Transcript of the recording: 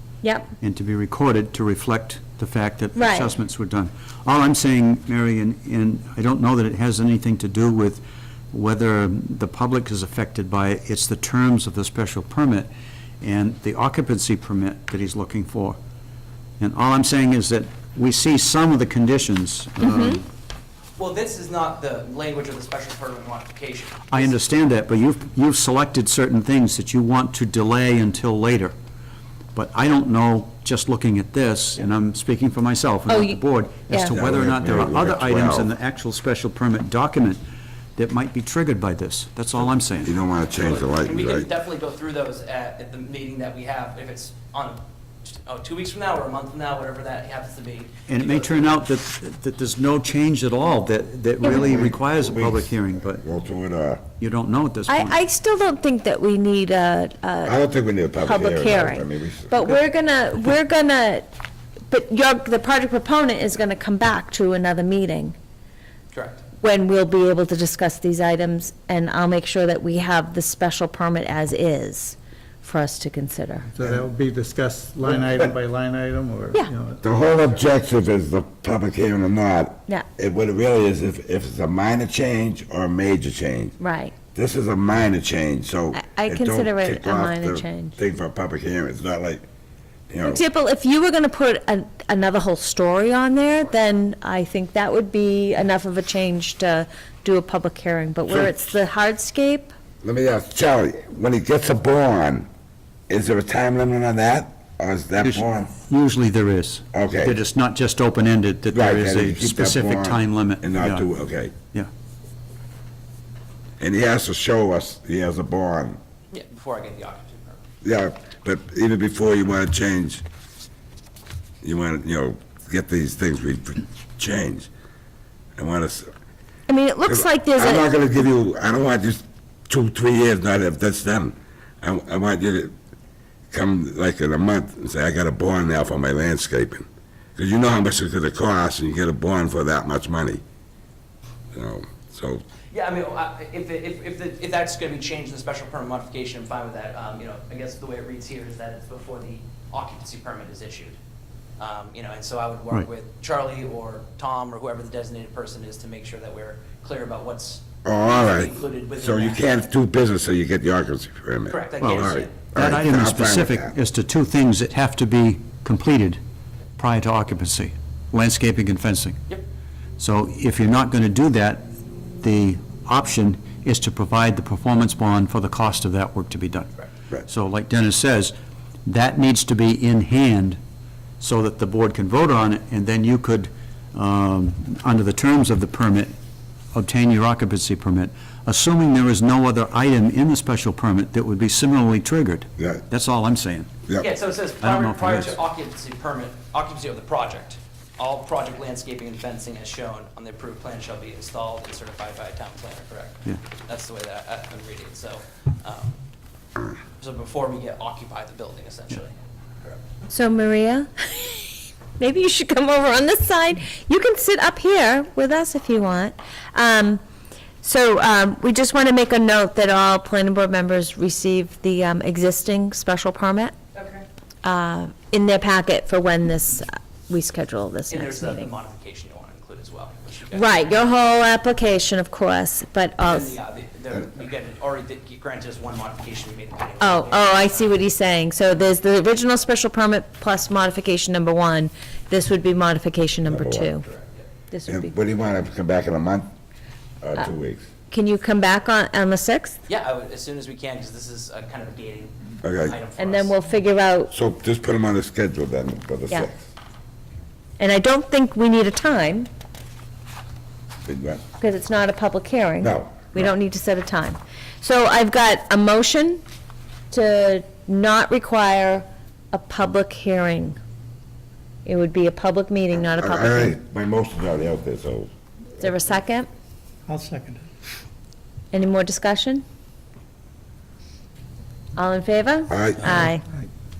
yep, and to be recorded to reflect the fact that Right. assessments were done. All I'm saying, Mary, and, and I don't know that it has anything to do with whether the public is affected by it, it's the terms of the special permit and the occupancy permit that he's looking for. And all I'm saying is that we see some of the conditions. Mm-hmm. um, Well, this is not the language of the special permit modification. I understand that, but you've, you've selected certain things that you want to delay until later. But I don't know, just looking at this, and I'm speaking for myself and Oh, not the you- board, as to yeah. whether or not there are Yeah, we have other items 12. in the actual special permit document that might be triggered by this. That's all I'm You saying. don't want to change the And we lighting, can right? definitely go through those at, at the meeting that we have, if it's on, oh, two weeks from now or a month from now, whatever that happens to be. And it may turn out that, that there's no change at all that, that really requires a public hearing, but We'll do it, uh, you don't know at this point. I, I still don't think that we need a, a I don't think we need a public I mean, hearing. we- But we're gonna, we're gonna, but your, the project proponent is gonna come back to another meeting Correct. when we'll be able to discuss these items, and I'll make sure that we have the special permit as is for us to consider. So that would be discussed line item by line item, or, Yeah. you know, The whole objective is the public hearing or not. Yeah. It, what it really is, if, if it's a minor change or a major change. Right. This is a minor change, so. I- I don't consider it kick a off minor the change. Thing for a public hearing, it's not like, you For know, example, if you were going to put an- another whole story on there, then I think that would be enough of a change to do a public hearing. But where Sure. it's the hardscape, let me ask Charlie, when he gets a bond, is there a time limit on that? Or is that Usually- bond? Usually there is. Okay. That it's not just open-ended, that Right, there is that you a keep that specific bond time limit. And Yeah. not do, okay. Yeah. And he has to show us he has a bond. Yeah, before I get the occupancy permit. Yeah, but even before you want to change, you want, to you know, get these things we change. I want to. I mean, it looks like there's I'm not a, going to give you, I don't want just two, three years, not if that's done. I, I want you to come like in a month and say, I got a bond now for my landscaping. Because you know how much it's going to cost and you get a bond for that much money. You know, so, Yeah, I mean, I- if, it- if, if, the- if that's gonna be changed in the special permit modification, I'm fine with that. Um, you know, I guess the way it reads here is that it's before the occupancy permit is issued. Um, you know, and so I would Right. work with Charlie or Tom or whoever the designated person is to make sure that we're clear about what's oh, all right. included within that. So you can't do business till you get the occupancy permit. Correct, I All can't. right, all That right, item I'm fine is with specific that. as to two things that have to be completed prior to occupancy, landscaping and fencing. Yep. So if you're not going to do that, the option is to provide the performance bond for the cost of that work to be done. Right. So like Dennis says, that needs to be in hand so that the board can vote on it, and then you could, um, under the terms of the permit, obtain your occupancy permit, assuming there is no other item in the special permit that would be similarly triggered. Yeah. That's all I'm saying. Yep. Yeah, so it says I don't know prior if it is. prior to occupancy permit, occupancy of the project, all project landscaping and fencing as shown on the approved plan shall be installed and certified by a town planner, correct? Yeah. That's the way that I- I'm reading it, so, um, so before we get occupy the building essentially. so Maria, maybe you should come over on this side. You can sit up here with us if you want. Um, So um, we just want to make a note that all planning board members receive the um, existing special permit Okay. uh, in their packet for when this, we schedule this And there's next the the meeting. modification you want to include as well. which you guys- Right, your whole application, of course, but, And also. the, uh, the- the- You got, already did- you granted us one modification we made. in the planning Oh, board. oh, I see what he's saying. So there's the original special permit plus modification number one. This would be modification number Number one, two. This would be, And what do you want, to come back in a month or two Uh, weeks? can you come back on, on the 6th? Yeah, I would- as soon as we can, because this is uh, kind of a gating Okay. item for And us. then we'll figure out, So just put them on the schedule then for the Yeah. sixth. and I don't think we need a time, Big one. because it's not a public hearing. No, We no. don't need to set a time. So I've got a motion to not require a public hearing. It would be a public meeting, not a All public hearing. right, my motion's already out there, so. Is there a second? I'll second it. Any more discussion? All in favor? All right. Aye.